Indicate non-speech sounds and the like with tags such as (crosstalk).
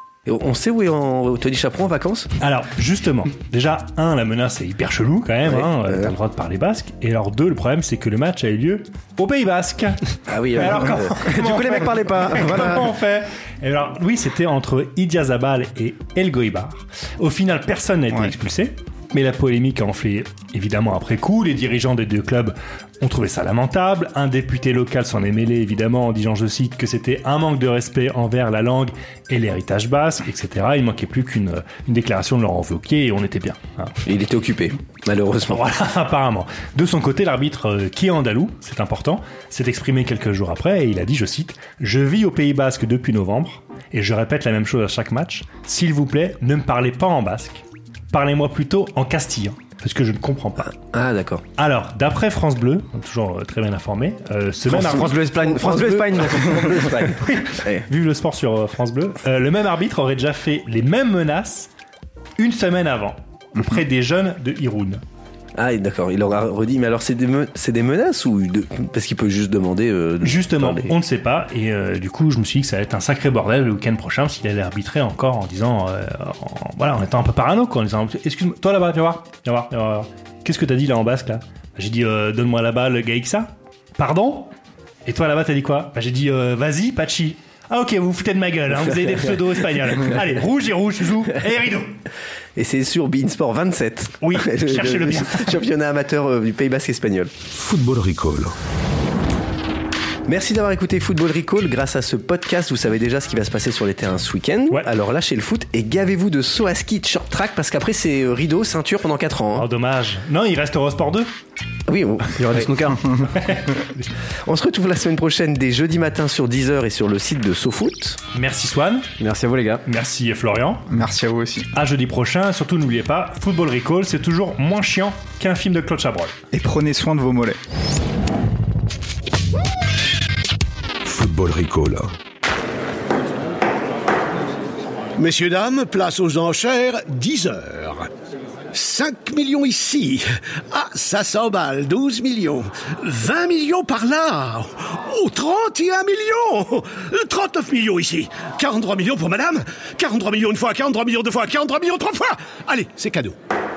Et on sait où est en- Tony Chaperon en vacances Alors, justement, déjà, un, la menace est hyper chelou quand même, Ouais, hein, ouais. t'as le droit de parler basque. Et alors, deux, le problème, c'est que le match a eu lieu au Pays Basque. Ah oui, Mais euh, alors, euh, comment- comment on fait pas. (laughs) Comment on fait Et alors, oui, c'était entre Idiazabal et El Goibar. Au final, personne n'a été Ouais. expulsé. mais la polémique a enflé évidemment après coup. Les dirigeants des deux clubs ont trouvé ça lamentable. Un député local s'en est mêlé évidemment en disant, je cite, que c'était un manque de respect envers la langue et l'héritage basque, etc. Il manquait plus qu'une euh, une déclaration de Laurent Wauquiez et on était bien. hein. Il était occupé, malheureusement. Voilà, (laughs) apparemment. De son côté, l'arbitre euh, qui est andalou, c'est important, s'est exprimé quelques jours après et il a dit, je cite, Je vis au Pays Basque depuis novembre et je répète la même chose à chaque match. S'il vous plaît, ne me parlez pas en basque. Parlez-moi plutôt en castillan, parce que je ne comprends pas. Ah, d'accord. Alors, d'après France Bleu, toujours euh, très bien informé, euh, ce France, même France Bleu Espagne. France Bleu Espagne. (laughs) Oui. Vive le sport sur euh, France Bleu. Euh, le même arbitre aurait déjà fait les mêmes menaces une semaine avant, Mhm. auprès des jeunes de Irun. Ah, et d'accord, il aura redit, mais alors c'est des, me- c'est des menaces ou de- parce qu'il peut juste demander. euh, de Justement, parler. on ne sait pas, et euh, du coup, je me suis dit que ça allait être un sacré bordel le week-end prochain s'il allait arbitrer encore en disant, euh, en- voilà, en étant un peu parano, quoi, en disant, excuse-moi, toi là-bas, viens voir, viens voir, viens voir, viens voir. qu'est-ce que t'as dit là en basque là J'ai dit, euh, donne-moi la balle, Gaïxa. Pardon Et toi là-bas, t'as dit quoi Bah, J'ai dit, euh, vas-y, Pachi. Ah ok, vous vous foutez de ma gueule, hein, vous avez (laughs) des pseudos espagnols. Allez, rouge et rouge, zou, et rideau. Et c'est sur Beansport 27. Oui, (laughs) Le- cherchez-le le bien. Championnat amateur euh, du Pays Basque espagnol. Football Recall. Merci d'avoir écouté Football Recall. Grâce à ce podcast, vous savez déjà ce qui va se passer sur les terrains ce week-end. Alors lâchez le foot et gavez-vous de saut à ski, de short track, parce qu'après c'est euh, rideau, ceinture pendant 4 ans. hein. Oh dommage. Non, il reste Eurosport 2. Ah. Oui, on- Il y aura des snooker. (laughs) on se retrouve la semaine prochaine dès jeudi matin sur 10h et sur le site de SoFoot. Merci Swan. Merci à vous les gars. Merci Florian. Merci à vous aussi. À jeudi prochain, surtout n'oubliez pas, Football Recall, c'est toujours moins chiant qu'un film de Claude Chabrol. Et prenez soin de vos mollets. Football Recall. Messieurs, dames, place aux enchères, 10 heures. 5 millions ici. Ah, ça s'emballe, 12 millions. 20 millions par là. Oh, 31 millions. 39 millions ici. 43 millions pour madame. 43 millions une fois, 43 millions deux fois, 43 millions trois fois. Allez, c'est cadeau.